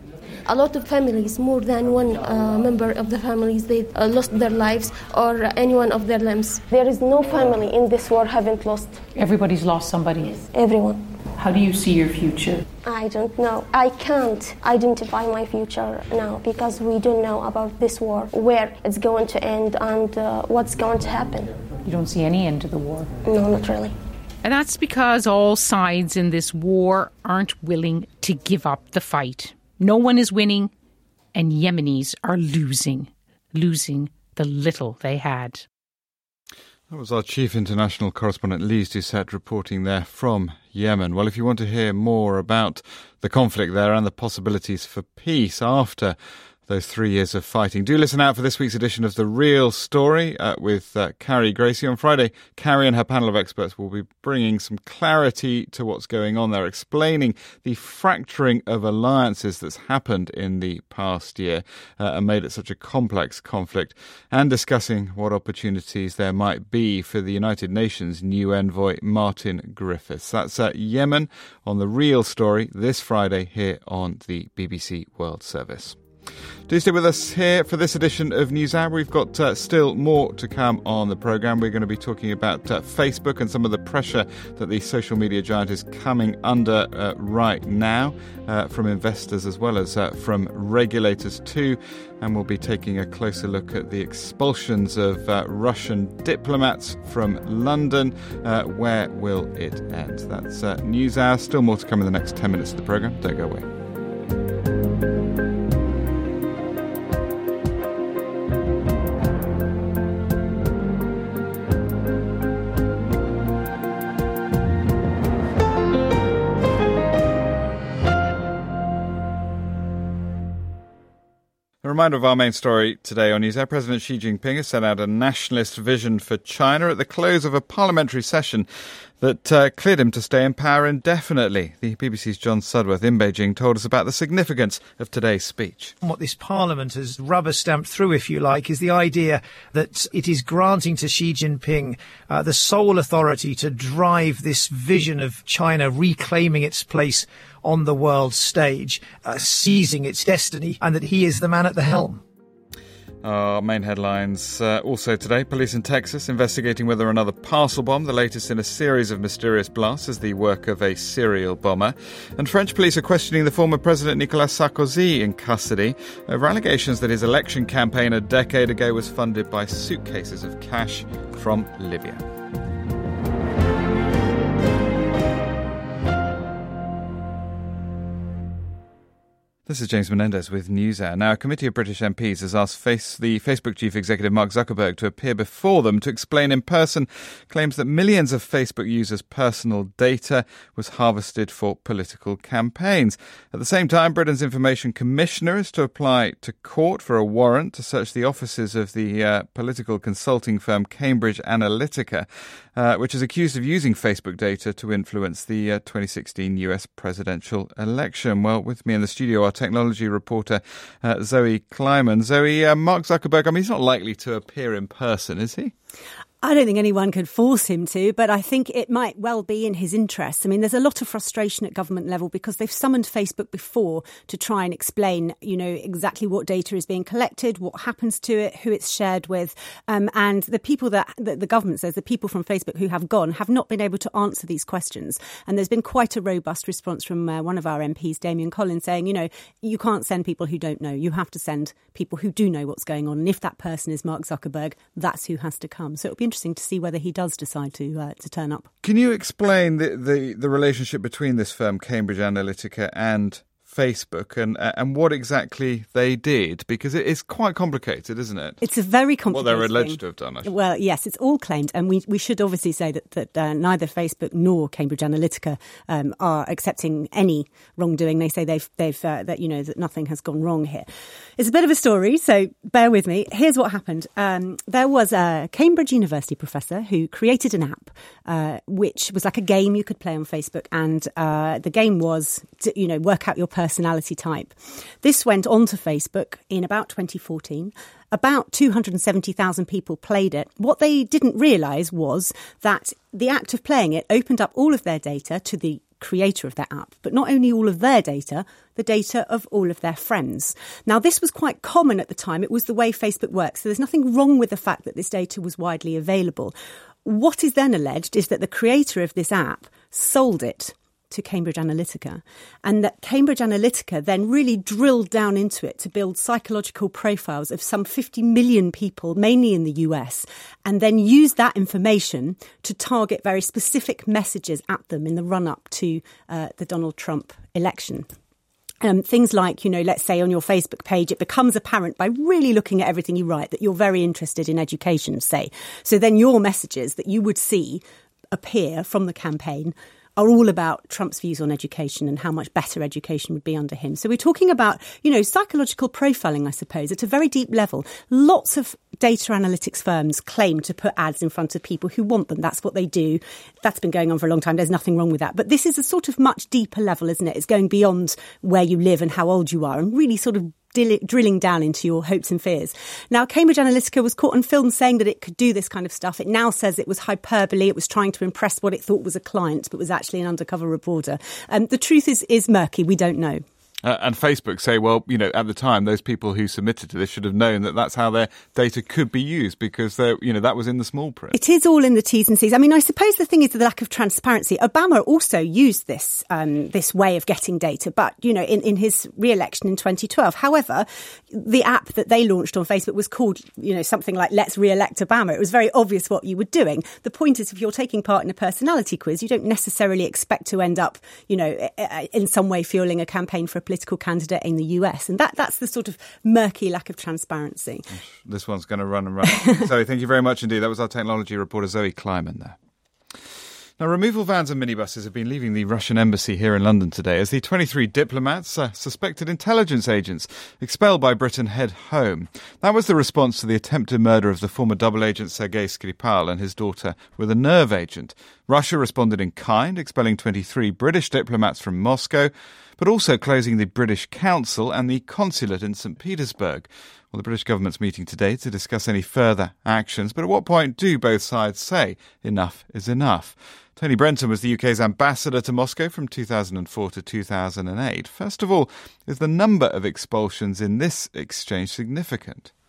a lot of families, more than one uh, member of the families, they uh, lost their lives or any one of their limbs. There is no family in this war haven't lost Everybody's lost somebody. Yes, everyone. How do you see your future? I don't know. I can't identify my future now because we don't know about this war, where it's going to end, and uh, what's going to happen. You don't see any end to the war. No, not really. And that's because all sides in this war aren't willing to give up the fight. No one is winning, and Yemenis are losing, losing the little they had. That was our chief international correspondent Lise Doucet reporting there from Yemen. Well, if you want to hear more about the conflict there and the possibilities for peace after those three years of fighting, do listen out for this week's edition of The Real Story uh, with uh, Carrie Gracie. On Friday, Carrie and her panel of experts will be bringing some clarity to what's going on there, explaining the fracturing of alliances that's happened in the past year uh, and made it such a complex conflict, and discussing what opportunities there might be for the United Nations new envoy Martin Griffiths. That's at Yemen on The Real Story this Friday here on the BBC World Service. Do stay with us here for this edition of NewsHour. We've got uh, still more to come on the programme. We're going to be talking about uh, Facebook and some of the pressure that the social media giant is coming under uh, right now uh, from investors as well as uh, from regulators too. And we'll be taking a closer look at the expulsions of uh, Russian diplomats from London. Where will it end? That's NewsHour. Still more to come in the next 10 minutes of the programme. Don't go away. Reminder of our main story today on News NewsHour. President Xi Jinping has set out a nationalist vision for China at the close of a parliamentary session that uh, cleared him to stay in power indefinitely. The BBC's John Sudworth in Beijing told us about the significance of today's speech. What this parliament has rubber stamped through, if you like, is the idea that it is granting to Xi Jinping uh, the sole authority to drive this vision of China reclaiming its place on the world stage, uh, seizing its destiny, and that he is the man at the helm. Our main headlines uh, also today police in Texas investigating whether another parcel bomb, the latest in a series of mysterious blasts, is the work of a serial bomber. And French police are questioning the former President Nicolas Sarkozy in custody over allegations that his election campaign a decade ago was funded by suitcases of cash from Libya. This is James Menendez with NewsHour. Now, a committee of British MPs has asked face, the Facebook chief executive Mark Zuckerberg to appear before them to explain in person claims that millions of Facebook users' personal data was harvested for political campaigns. At the same time, Britain's Information Commissioner is to apply to court for a warrant to search the offices of the uh, political consulting firm Cambridge Analytica, uh, which is accused of using Facebook data to influence the uh, 2016 US presidential election. Well, with me in the studio are technology reporter uh, Zoe Kleinman. Zoe, uh, Mark Zuckerberg, I mean, he's not likely to appear in person, is he? I don't think anyone could force him to, but I think it might well be in his interest. I mean, there's a lot of frustration at government level because they've summoned Facebook before to try and explain, you know, exactly what data is being collected, what happens to it, who it's shared with, um, and the people that, that the government says, the people from Facebook who have gone, have not been able to answer these questions. And there's been quite a robust response from uh, one of our MPs, Damian Collins, saying, you know, you can't send people who don't know. You have to send people who do know what's going on. And if that person is Mark Zuckerberg, that's who has to come. So it'll be interesting to see whether he does decide to uh, to turn up. Can you explain the, the, the relationship between this firm, Cambridge Analytica, and Facebook and and what exactly they did because it is quite complicated, isn't it? It's a very complicated. What they're alleged to have done. Well, yes, it's all claimed, and we we should obviously say that that uh, neither Facebook nor Cambridge Analytica um, are accepting any wrongdoing. They say they've they've uh, that you know that nothing has gone wrong here. It's a bit of a story, so bear with me. Here's what happened. Um, there was a Cambridge University professor who created an app uh, which was like a game you could play on Facebook, and uh, the game was to, you know work out your personality type. This went onto Facebook in about 2014. About 270,000 people played it. What they didn't realise was that the act of playing it opened up all of their data to the creator of that app, but not only all of their data, the data of all of their friends. Now, this was quite common at the time. It was the way Facebook works. So there's nothing wrong with the fact that this data was widely available. What is then alleged is that the creator of this app sold it to Cambridge Analytica, and that Cambridge Analytica then really drilled down into it to build psychological profiles of some 50 million people, mainly in the US, and then use that information to target very specific messages at them in the run up to uh, the Donald Trump election. Um, things like, you know, let's say on your Facebook page, it becomes apparent by really looking at everything you write that you're very interested in education, say. So then your messages that you would see appear from the campaign are all about Trump's views on education and how much better education would be under him. So we're talking about, you know, psychological profiling, I suppose, at a very deep level. Lots of data analytics firms claim to put ads in front of people who want them. That's what they do. That's been going on for a long time. There's nothing wrong with that. But this is a sort of much deeper level, isn't it? It's going beyond where you live and how old you are and really sort of drilling down into your hopes and fears. Now, Cambridge Analytica was caught on film saying that it could do this kind of stuff. It now says it was hyperbole. It was trying to impress what it thought was a client, but was actually an undercover reporter. Um, the truth is, is murky. We don't know. Uh, and Facebook say, well, you know, at the time, those people who submitted to this should have known that that's how their data could be used because, you know, that was in the small print. It is all in the T's and C's. I mean, I suppose the thing is the lack of transparency. Obama also used this um, this way of getting data, but you know, in, in his re-election in 2012. However, the app that they launched on Facebook was called, you know, something like "Let's re-elect Obama." It was very obvious what you were doing. The point is, if you're taking part in a personality quiz, you don't necessarily expect to end up, you know, in some way fueling a campaign for a political candidate in the US. And that, that's the sort of murky lack of transparency. This one's going to run and run. Zoe, thank you very much indeed. That was our technology reporter, Zoe Kleinman, there. Now, removal vans and minibuses have been leaving the Russian embassy here in London today as the 23 diplomats, uh, suspected intelligence agents, expelled by Britain head home. That was the response to the attempted murder of the former double agent Sergei Skripal and his daughter with a nerve agent. Russia responded in kind, expelling 23 British diplomats from Moscow, but also closing the British Council and the consulate in St. Petersburg. Well, the British government's meeting today to discuss any further actions, but at what point do both sides say enough is enough? Tony Brenton was the UK's ambassador to Moscow from 2004 to 2008. First of all, is the number of expulsions in this exchange significant?